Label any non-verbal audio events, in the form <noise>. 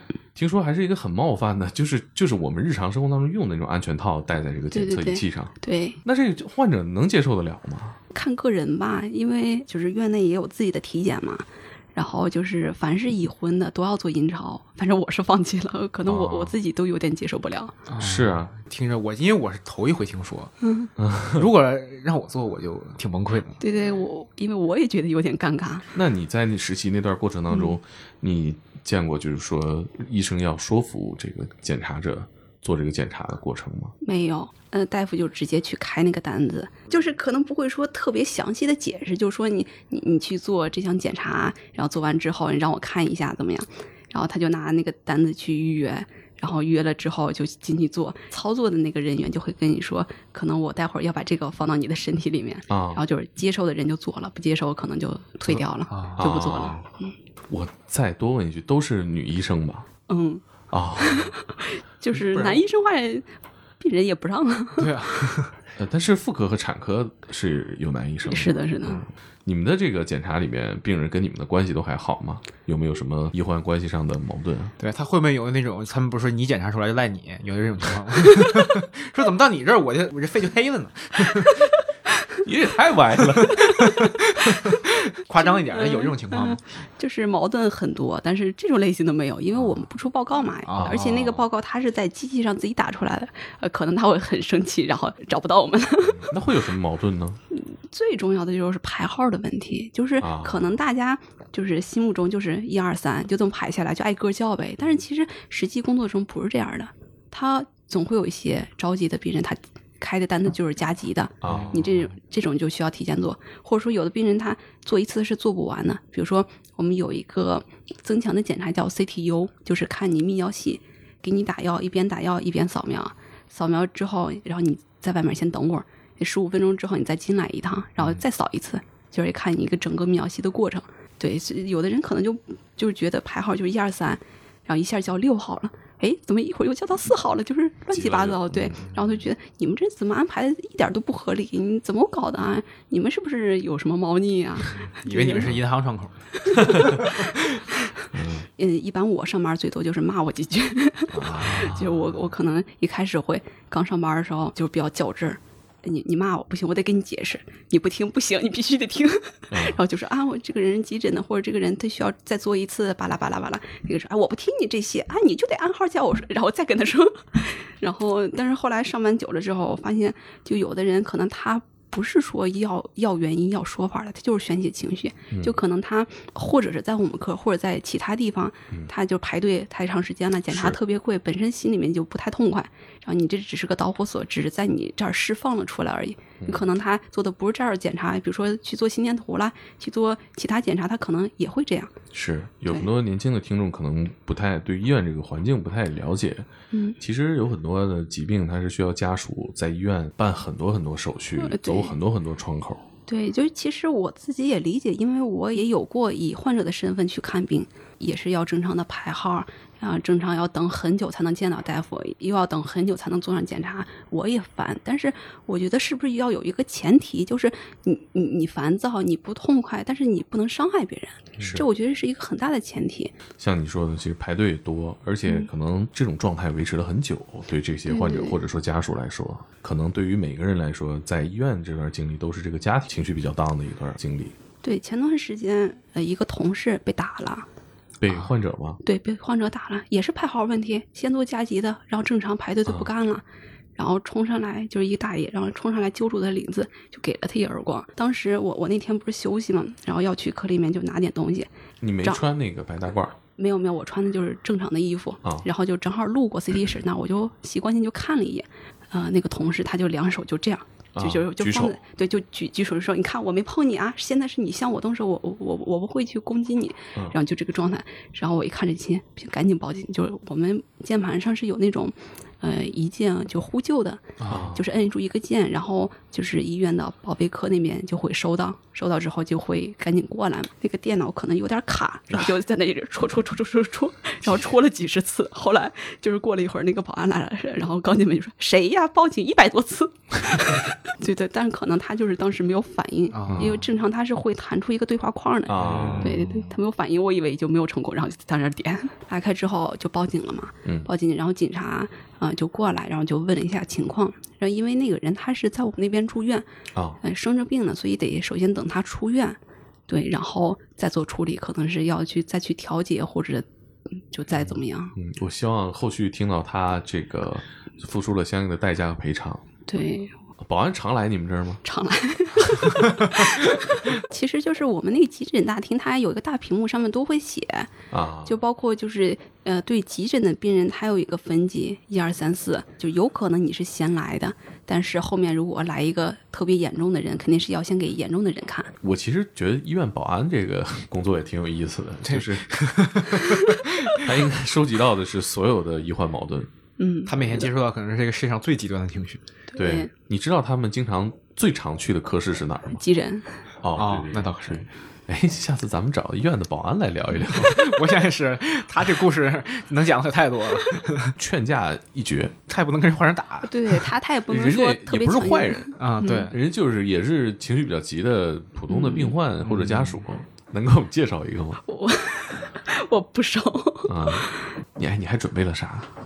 听说还是一个很冒犯的，就是就是我们日常生活当中用的那种安全套戴在这个检测对对仪对器上，对，那这个患者能接受得了吗？看个人吧，因为就是院内也有自己的体检嘛。然后就是，凡是已婚的都要做阴超，反正我是放弃了，可能我、哦我自己都有点接受不了。是啊，听着我，因为我是头一回听说，如果让我做，我就挺崩溃的。对对，我因为我也觉得有点尴尬。那你在你实习那段过程当中，嗯你见过就是说医生要说服这个检查者做这个检查的过程吗？没有，呃，大夫就直接去开那个单子，就是可能不会说特别详细的解释，就说你你你去做这项检查，然后做完之后你让我看一下怎么样，然后他就拿那个单子去预约，然后约了之后就进去做，操作的那个人员就会跟你说，可能我待会儿要把这个放到你的身体里面，啊然后就是接受的人就做了，不接受可能就退掉了，啊就不做了。啊我再多问一句，都是女医生吧？嗯，啊、就是男医生话，病人也不让了。对啊，呃，但是妇科和产科是有男医生。是，的，是的。你们的这个检查里面，病人跟你们的关系都还好吗？有没有什么医患关系上的矛盾啊？对他会不会有那种，他们不是说你检查出来就赖你，有这种情况吗？ <laughs> 说怎么到你这儿我就我 <laughs> 这肺就黑了呢？也太歪了。夸夸张一点，嗯那有这种情况吗？就是矛盾很多，但是这种类型的没有，因为我们不出报告嘛，哦而且那个报告他是在机器上自己打出来的，呃，可能他会很生气，然后找不到我们。那会有什么矛盾呢？ <laughs> 最重要的就是排号的问题，就是啊可能大家就是心目中就是一二三就这么排下来就挨个叫呗，但是其实实际工作中不是这样的，他总会有一些着急的病人，他开的单子就是加急的，啊，嗯你这种这种就需要提前做，或者说有的病人他做一次是做不完的。比如说，我们有一个增强的检查叫 CTU，就是看你泌尿系，给你打药，一边打药一边扫描，扫描之后，然后你在外面先等会儿，十五分钟之后你再进来一趟，然后嗯再扫一次，就是看你一个整个泌尿系的过程。对，是有的人可能就就是觉得排号就是一二三，然后一下叫六号了。哎，怎么一会儿又叫到四号了？就是乱七八糟，嗯对。然后就觉得你们这怎么安排的一点都不合理？你怎么搞的啊？你们是不是有什么猫腻啊？ <laughs> 以为你们是银行窗口，嗯，一般我上班最多就是骂我几句， <laughs> 就是我我可能一开始会刚上班的时候就是比较较真儿，你你骂我不行，我得跟你解释，你不听不行，你必须得听， <laughs> 然后就说啊我这个人急诊的或者这个人他需要再做一次巴拉巴拉巴拉，一个说啊我不听你这些啊你就得按号叫我说，然后再跟他说， <laughs> 然后但是后来上班久了之后，我发现就有的人可能他。不是说要要原因要说法了，他就是宣泄情绪，就可能他或者是在我们科，或者在其他地方，他就排队太长时间了，检查是特别贵，本身心里面就不太痛快，然后你这只是个导火索，只是在你这儿释放了出来而已。你可能他做的不是这儿的检查，比如说去做心电图啦，去做其他检查，他可能也会这样。是有对很多年轻的听众可能不太对医院这个环境不太了解。嗯，其实有很多的疾病，它是需要家属在医院办很多很多手续呃对，走很多很多窗口。对，就是其实我自己也理解，因为我也有过以患者的身份去看病，也是要正常的排号，啊，正常要等很久才能见到大夫，又要等很久才能做上检查，我也烦。但是我觉得是不是要有一个前提，就是你你你烦躁，你不痛快，但是你不能伤害别人，是这我觉得是一个很大的前提。像你说的，其实排队也多，而且可能这种状态维持了很久，嗯对这些患者嗯或者说家属来说，可能对于每个人来说，在医院这段经历都是这个家庭情绪比较 down 的一段经历。对，前段时间呃，一个同事被打了，被患者吗？对，被患者打了，也是排号问题，先做加急的，然后正常排队就不干了。然后冲上来就是一大爷，然后冲上来揪住他领子，就给了他一耳光。当时我我那天不是休息嘛，然后要去科里面就拿点东西，你没穿那个白大褂儿没有没有，我穿的就是正常的衣服，啊然后就正好路过 CT 室那，我就习惯性就看了一眼，呃，那个同事他就两手就这样。就啊就就举放手在对，就举举手说，你看我没碰你啊，现在是你向我动手，我我我我不会去攻击你，嗯然后就这个状态，然后我一看这亲，赶紧报警，就是我们键盘上是有那种，呃，一键就呼救的，啊就是摁住一个键，然后就是医院的保卫科那边就会收到，收到之后就会赶紧过来。那个电脑可能有点卡，然后就在那里戳戳戳戳戳戳，然后戳了几十次。后来就是过了一会儿，那个保安来了，然后刚进门就说：“谁呀？报警一百多次。” <laughs> 对对，但是可能他就是当时没有反应，啊因为正常他是会弹出一个对话框的。啊，对对对，他没有反应，我以为就没有成功，然后就在那儿点，嗯 <laughs> 打开之后就报警了嘛，嗯报警，然后警察啊、呃就过来，然后就问了一下情况，然后因为那个人他是在我们那边住院，啊，呃，生着病了，所以得首先等他出院，对，然后再做处理，可能是要去再去调解或者嗯就再怎么样，嗯，我希望后续听到他这个付出了相应的代价和赔偿。对，保安常来你们这儿吗？常来。 <laughs> 其实就是我们那个急诊大厅，它有一个大屏幕，上面都会写，啊，就包括就是呃，对急诊的病人，他有一个分级，一二三四，就有可能你是先来的，但是后面如果来一个特别严重的人，肯定是要先给严重的人看。我其实觉得医院保安这个 <laughs> 工作也挺有意思的，就是 <laughs> 他应该收集到的是所有的医患矛盾。嗯，他每天接触到可能是这个世界上最极端的情绪对，你知道他们经常最常去的科室是哪儿吗？急诊，哦，对对那倒是，哎，下次咱们找医院的保安来聊一聊，我想也是，他这故事 <laughs> 能讲的太多了，嗯劝架一绝。他也不能跟人换人打 <laughs> 对他他也不能人家说也特别不是强坏硬人，啊。对，嗯人家就是也是情绪比较急的普通的病患或者家属，能给我们介绍一个吗？我我不熟。 <laughs> 啊，你哎，你还准备了啥？